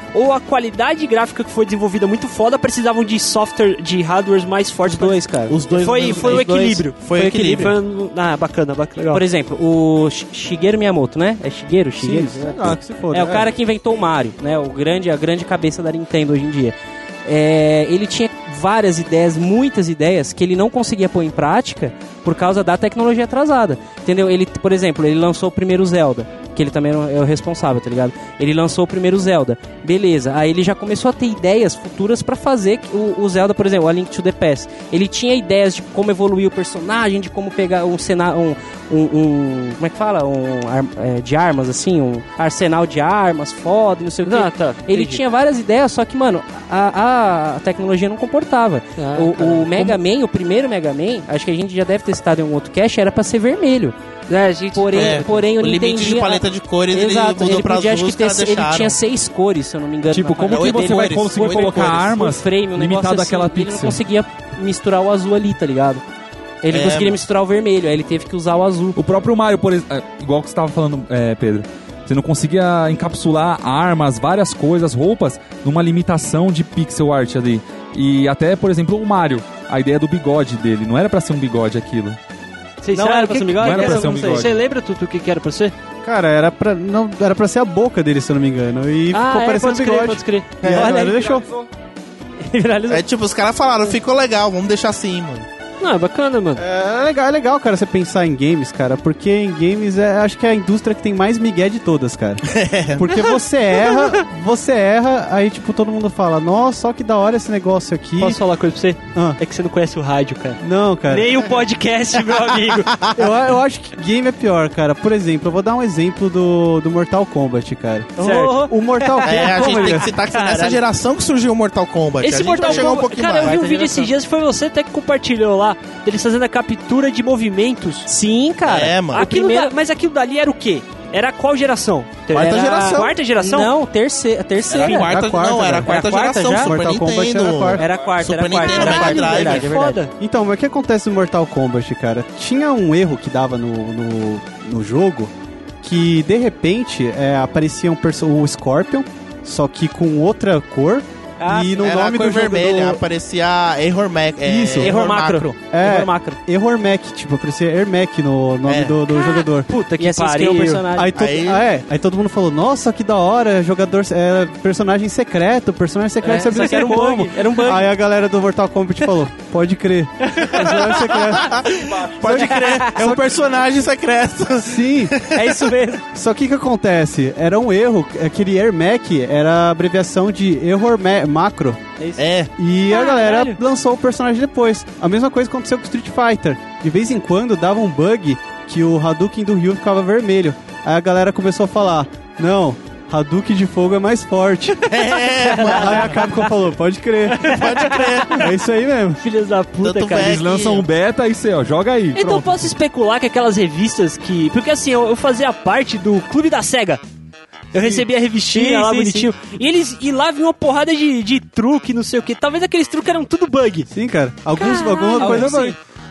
Ou a qualidade gráfica que foi desenvolvida muito foda precisavam de software, de hardwares mais Os fortes? pra- dois, cara. Os dois Foi, mesmo- foi o os dois- equilíbrio. Foi o equilíbrio. Foi um- Ah, bacana, bacana. Legal. Por exemplo, o Shi- Shigeru Miyamoto, né? É Shigeru? Shigeru? né? sei lá, Ah, que se foda. É o cara que inventou o Mario, né? O grande, a grande cabeça da Nintendo hoje em dia. É, ele tinha várias ideias, muitas ideias que ele não conseguia pôr em prática por causa da tecnologia atrasada. Entendeu? Ele, por exemplo, ele lançou o primeiro Zelda, que ele também é o responsável, tá ligado? Ele lançou o primeiro Zelda. Beleza. Aí ele já começou a ter ideias futuras pra fazer que o, o Zelda, por exemplo, a Link to the Past. Ele tinha ideias de como evoluir o personagem, de como pegar um cenário, um, um, um- como é que fala? Um ar- é, de armas assim, um arsenal de armas foda, e não sei o quê. Ah, tá. Ele entendi. tinha várias ideias, só que, mano, a, a- a tecnologia não comportava. Ah, tá. o, cara, o Mega Man, o primeiro Mega Man, acho que a gente já deve ter citado em um outro cast, era pra ser vermelho. É, a gente... Porém, É, porém eu o não limite entendi. de a- paleta de cores ele Exato, mudou ele pra podia, acho azul, que os caras ter- ele deixaram. tinha seis cores, se eu não me engano. Tipo, na como Era que paleta. oito você vai cores, conseguir oito colocar cores. O armas frame, um negócio limitado assim, àquela ele não pixel? conseguia misturar o azul ali, tá ligado? Ele não É, conseguia mano. misturar o vermelho, aí ele teve que usar o azul. O próprio Mario, por exemplo, é, igual que você tava falando, é, Pedro, você não conseguia encapsular armas, várias coisas, roupas, numa limitação de pixel art ali. E até, por exemplo, o Mario, a ideia do bigode dele, não era pra ser um bigode aquilo. Vocês Não sabem era o pra que- ser um bigode? Não era pra Quero- ser um não sei. bigode. Você lembra, Tutu, o que que era pra ser? Cara, era pra, não, era pra ser a boca dele, se eu não me engano. E ah, ficou é, parecendo pode parecendo crer, bigode. pode crer. E a galera deixou. Viralizou. É tipo, os caras falaram, ficou legal, vamos deixar assim, mano. Não, é bacana, mano. É legal, é legal, cara, você pensar em games, cara, porque em games é, acho que é a indústria que tem mais migué de todas, cara. É. Porque você erra, você erra, aí tipo todo mundo fala, nossa, só que da hora esse negócio aqui. Posso falar uma coisa pra você? Ah, É. É que você não conhece o rádio, cara. não, cara. Nem o podcast, meu amigo. Eu, eu acho que game é pior, cara. Por exemplo, eu vou dar um exemplo do, do Mortal Kombat, cara. Certo. O Mortal Ah, Kombat. É, a gente tem que citar que foi nessa Caralho. geração que surgiu o Mortal Kombat. a Esse gente Mortal vai chegar um Kombat. pouquinho cara, mais. eu vi um vídeo esses dias, foi você até que compartilhou lá, deles fazendo a captura de movimentos. Sim, cara. É, mano. O Aquilo primeiro- da- mas aquilo dali era o quê? Era qual geração? Quarta Era geração. Quarta geração? Não, terceira. terceira. Era Era a a quarta, quarta, não, era a né? quarta Era a quarta geração, já? Super Mortal Kombat Nintendo. era a quarta. Era a quarta, era a Super quarta, Nintendo, era a quarta, Mega Drive. verdade, é verdade. Foda. Então, mas o que acontece no Mortal Kombat, cara? Tinha um erro que dava no, no, no jogo que de repente é, aparecia um perso- o Scorpion, só que com outra cor. Ah, e no era nome a cor do jogo vermelha, do- aparecia Error Mac. Isso. é, Error macro. É. Error macro. Error Mac, tipo, aparecia Ermac no nome É. do, do jogador. Puta Ah, E que assim criou um pariu. personagem. Aí, to- Aí- ah, é. Aí todo mundo falou, nossa, que da hora, jogador, é, personagem secreto, personagem secreto, É, você só sabia que que era um bug. Era um bug. Aí a galera do Mortal Kombat falou, pode crer, personagem secreto. Pode crer, é um personagem secreto. Ah, Sim, É isso mesmo. Só que o que acontece? Era um erro, aquele AirMac era a abreviação de Error Ma- Macro. É isso. É, E a galera Caralho. lançou o personagem depois. A mesma coisa aconteceu com Street Fighter. De vez em quando dava um bug que o Hadouken do Ryu ficava vermelho. Aí a galera começou a falar: Não, Hadouken de fogo é mais forte. Aí a Capcom falou: Pode crer. É. Pode crer. É isso aí mesmo. Filhas da puta, Tanto cara. é Eles que- lançam um beta e você, ó, joga aí. Então eu pronto. posso especular que aquelas revistas que. Porque assim, eu, eu fazia parte do Clube da SEGA. Eu recebia a revistinha Sim, lá sim, bonitinho. E eles e lá vinha uma porrada de, de truque, não sei o que. Talvez aqueles truques eram tudo bug. Sim, cara. Alguns, alguma coisa Alguns sim. bug.